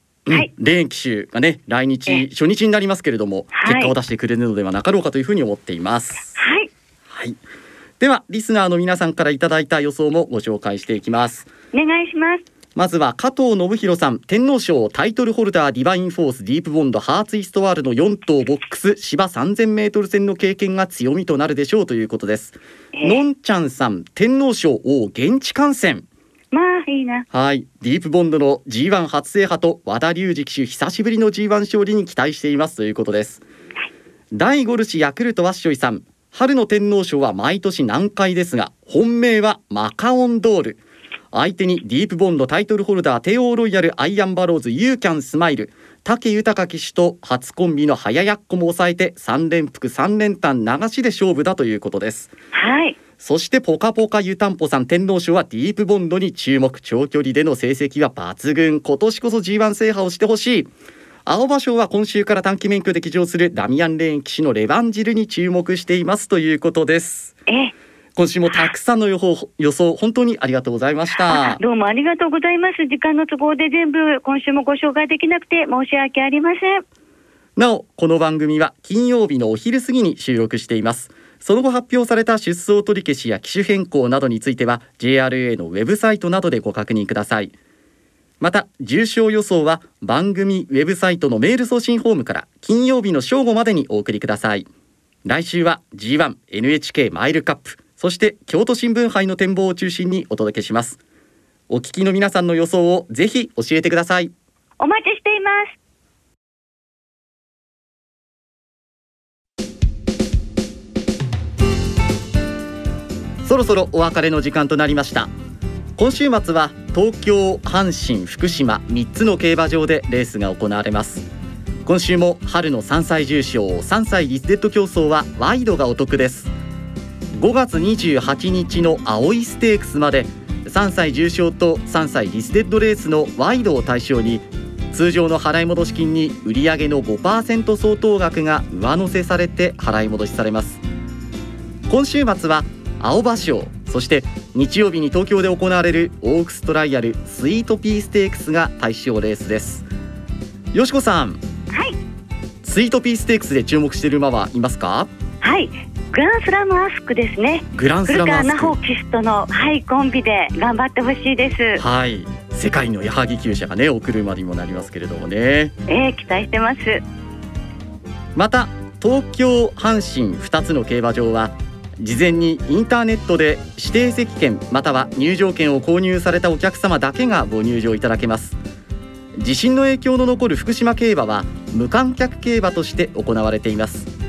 うん、レーン騎手がね来日初日になりますけれども、結果を出してくれるのではなかろうかというふうに思っています。はい、はい、ではリスナーの皆さんからいただいた予想もご紹介していきます。お願いします。まずは加藤信弘さん天皇賞タイトルホルダーディバインフォースディープボンドハーツイストワールの4頭ボックス芝3000メートル戦の経験が強みとなるでしょうということです、のんちゃんさん天皇賞王現地観戦まあいいな。はい、ディープボンドの G1 初制覇と和田龍二騎手久しぶりの G1 勝利に期待していますということです。はい、第5ルヤクルトワッショイさん、春の天皇賞は毎年難解ですが、本命はマカオンドール。相手にディープボンドタイトルホルダー帝王ロイヤルアイアンバローズユーキャンスマイル武豊騎手と初コンビの早やっこも抑えて3連複3連単流しで勝負だということですはいそしてポカポカ湯たんぽさん天皇賞はディープボンドに注目長距離での成績は抜群。今年こそ G1 制覇をしてほしい。青葉賞は今週から短期免許で騎乗するダミアン・レーン騎手のレバンジルに注目していますということです。え今週もたくさんの予報予想本当にありがとうございました。どうもありがとうございます。時間の都合で全部今週もご紹介できなくて申し訳ありません。なおこの番組は金曜日のお昼過ぎに収録していますその後発表された出走取り消しや機種変更などについては JRA のウェブサイトなどでご確認ください。また重賞予想は番組ウェブサイトのメール送信フォームから金曜日の正午までにお送りください。来週は G1NHK マイルカップそして京都新聞杯の展望を中心にお届けします。お聞きの皆さんの予想をぜひ教えてください。お待ちしています。そろそろお別れの時間となりました。今週末は東京阪神福島3つの競馬場でレースが行われます。今週も春の3歳重賞3歳リスデッド競争はワイドがお得です。5月28日の青いステークスまで3歳重賞と3歳リスデッドレースのワイドを対象に通常の払い戻し金に売上の5%相当額が上乗せされて払い戻しされます。今週末は青葉賞そして日曜日に東京で行われるオークストライアルスイートピーステークスが対象レースです。よしこさん。はい。スイートピーステークスで注目している馬はいますか？はい。グランスラムアスクですね。グランス古ラムアス川奈穂ク騎手とのはいコンビで頑張ってほしいです。はい。世界の矢作厩舎がねお車にもなりますけれどもね。えー、期待してます。また東京阪神2つの競馬場は事前にインターネットで指定席券または入場券を購入されたお客様だけがご入場いただけます。地震の影響の残る福島競馬は無観客競馬として行われています。